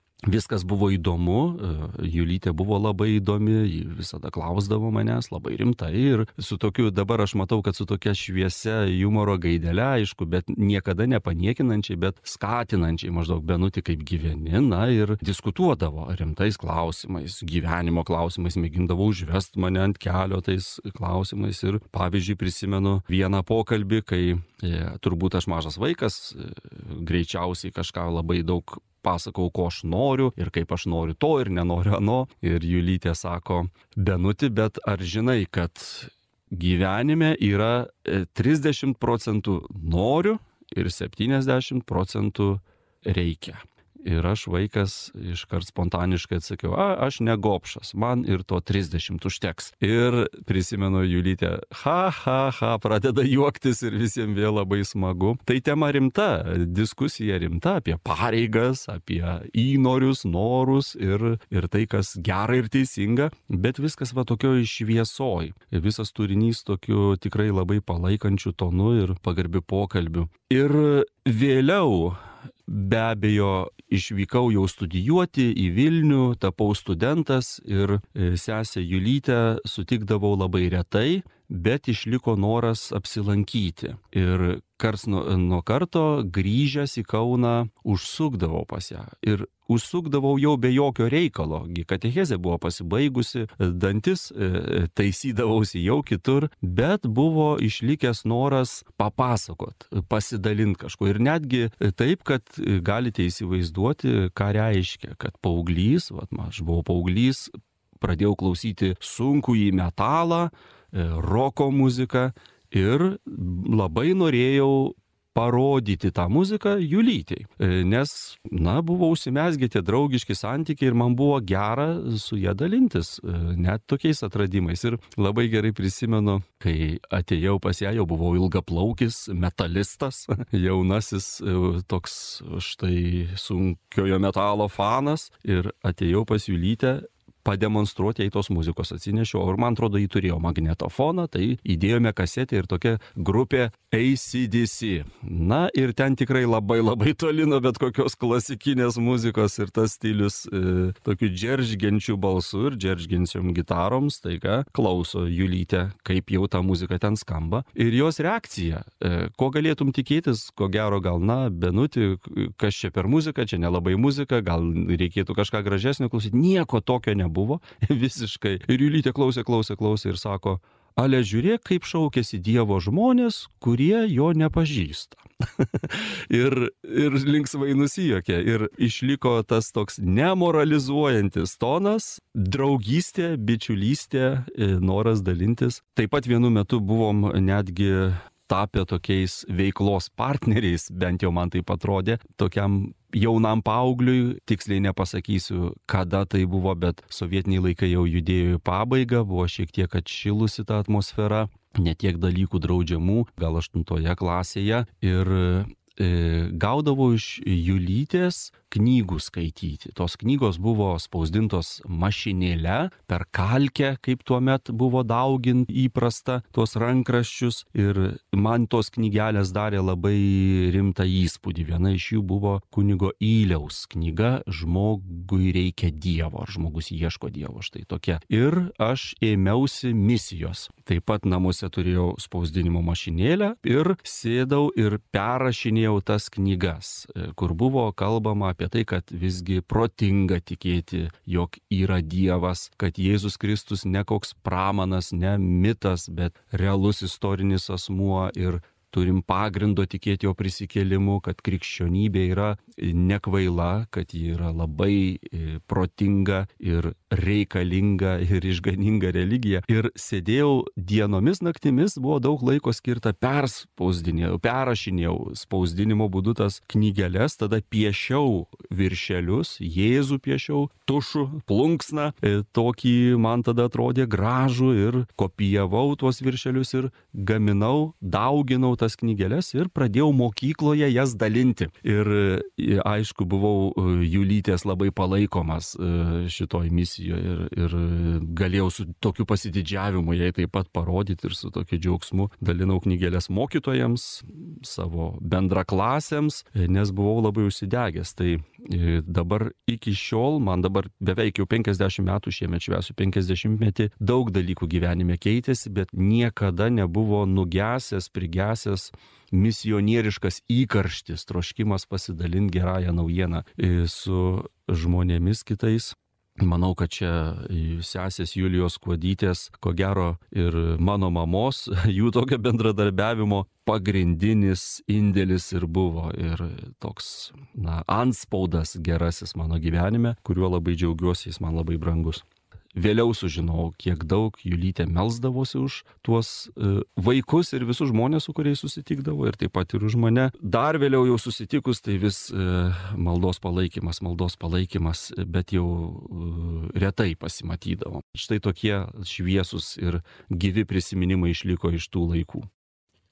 Viskas buvo įdomu, e, Julytė buvo labai įdomi, ji visada klausdavo manęs labai rimtai ir su tokiu, dabar aš matau, kad su tokia šviesia humoro gaidelė, aišku, bet niekada nepaniekinančiai, bet skatinančiai maždaug benuti kaip gyveni, na ir diskutuodavo rimtais klausimais, gyvenimo klausimais, mėgindavo užvest mane ant kelio tais klausimais ir pavyzdžiui prisimenu vieną pokalbį, kai e, turbūt aš mažas vaikas, e, greičiausiai kažką labai daug pasakau, ko aš noriu ir kaip aš noriu to ir nenoriu ano. Ir Julytė sako, Benuti, bet ar žinai, kad gyvenime yra 30 e, procentų noriu ir 70 procentų reikia. Ir aš vaikas iškart spontaniškai atsakiau, a, aš negopšas, man ir to 30 užteks. Ir prisimenu Julytę, ha, ha, ha, pradeda juoktis ir visiems vėl labai smagu. Tai tema rimta, diskusija rimta apie pareigas, apie įnorius, norus ir, ir tai, kas gera ir teisinga, bet viskas va tokio išviesoj. Visas turinys tokiu tikrai labai palaikančiu tonu ir pagarbiu pokalbiu. Ir vėliau be abejo išvykau jau studijuoti į Vilnių, tapau studentas ir e, sesę Julytę sutikdavau labai retai, bet išliko noras apsilankyti. Ir kars nuo, nuo karto grįžęs į Kauną užsukdavau pas ją. Ir užsukdavau jau be jokio reikalo. Katechezė buvo pasibaigusi, dantis e, taisydavausi jau kitur, bet buvo išlikęs noras papasakot, pasidalinti kažkuo. Ir netgi taip, kad galite įsivaizduoti, ką reiškia, kad paauglys, vat, aš buvau paauglys, pradėjau klausyti sunkų į metalą, roko muziką ir labai norėjau parodyti tą muziką Julytei. E, nes, na, buvo užsimesgę tie draugiški santykiai ir man buvo gera su ją dalintis, e, net tokiais atradimais. Ir labai gerai prisimenu, kai atėjau pas ją, jau buvau ilgaplaukis, metalistas, jaunasis e, toks štai sunkiojo metalo fanas ir atėjau pas Julytę pademonstruoti jai tos muzikos atsinešiau. Ir man atrodo, jį turėjo magnetofoną, tai įdėjome kasetę ir tokia grupė ACDC. Na ir ten tikrai labai labai toli nuo bet kokios klasikinės muzikos ir tas stilius e, tokiu džeržgiančiu balsu ir džeržgiančiam gitaroms, taiga klauso Julytė, kaip jau ta muzika ten skamba. Ir jos reakcija, e, ko galėtum tikėtis, ko gero gal, na, benuti, kas čia per muzika, čia nelabai muzika, gal reikėtų kažką gražesnio klausyti, nieko tokio nebuvo nebuvo visiškai. Ir Julytė klausė, klausė, klausė ir sako, ale žiūrėk, kaip šaukėsi Dievo žmonės, kurie jo nepažįsta. ir, ir linksmai nusijokė. Ir išliko tas toks nemoralizuojantis tonas, draugystė, bičiulystė, e, noras dalintis. Taip pat vienu metu buvom netgi tapę tokiais veiklos partneriais, bent jau man tai atrodė, tokiam jaunam paaugliui, tiksliai nepasakysiu, kada tai buvo, bet sovietiniai laikai jau judėjo į pabaigą, buvo šiek tiek atšilusi ta atmosfera, netiek dalykų draudžiamų, gal aštuntoje klasėje ir e, gaudavau iš Julytės knygų skaityti. Tos knygos buvo spausdintos mašinėle, per kalkę, kaip tuo met buvo daugint įprasta tuos rankraščius ir man tos knygelės darė labai rimtą įspūdį. Viena iš jų buvo kunigo Įliaus knyga Žmogui reikia Dievo, ar žmogus ieško Dievo, štai tokia. Ir aš ėmiausi misijos. Taip pat namuose turėjau spausdinimo mašinėlę ir sėdau ir perrašinėjau tas knygas, kur buvo kalbama apie apie tai, kad visgi protinga tikėti, jog yra Dievas, kad Jėzus Kristus ne koks pramanas, ne mitas, bet realus istorinis asmuo ir turim pagrindo tikėti jo prisikėlimu, kad krikščionybė yra nekvaila, kad ji yra labai e, protinga ir reikalinga ir išganinga religija. Ir sėdėjau dienomis, naktimis, buvo daug laiko skirta perspausdinėjau, perrašinėjau spausdinimo būdu tas knygelės, tada piešiau viršelius, Jėzų piešiau, tušų, plunksną, e, tokį man tada atrodė gražų ir kopijavau tuos viršelius ir gaminau, dauginau tas knygelės ir pradėjau mokykloje jas dalinti. Ir e, aišku, buvau e, Julytės labai palaikomas šitoj misijoje ir, ir galėjau su tokiu pasididžiavimu jai taip pat parodyti ir su tokiu džiaugsmu dalinau knygelės mokytojams, savo bendraklasėms, nes buvau labai užsidegęs. Tai dabar iki šiol, man dabar beveik jau 50 metų šiemet švesiu 50 metį, daug dalykų gyvenime keitėsi, bet niekada nebuvo nugesęs, prigesęs misionieriškas įkarštis, troškimas pasidalinti gerąją naujieną e, su žmonėmis kitais. Manau, kad čia sesės Julijos Kuodytės, ko gero ir mano mamos, jų tokio bendradarbiavimo pagrindinis indėlis ir buvo. Ir toks, na, anspaudas gerasis mano gyvenime, kuriuo labai džiaugiuosi, jis man labai brangus. Vėliau sužinojau, kiek daug Julytė melzdavosi už tuos e, vaikus ir visus žmonės, su kuriais susitikdavo ir taip pat ir už mane. Dar vėliau jau susitikus, tai vis e, maldos palaikymas, maldos palaikymas, bet jau e, retai pasimatydavo. Štai tokie šviesus ir gyvi prisiminimai išliko iš tų laikų.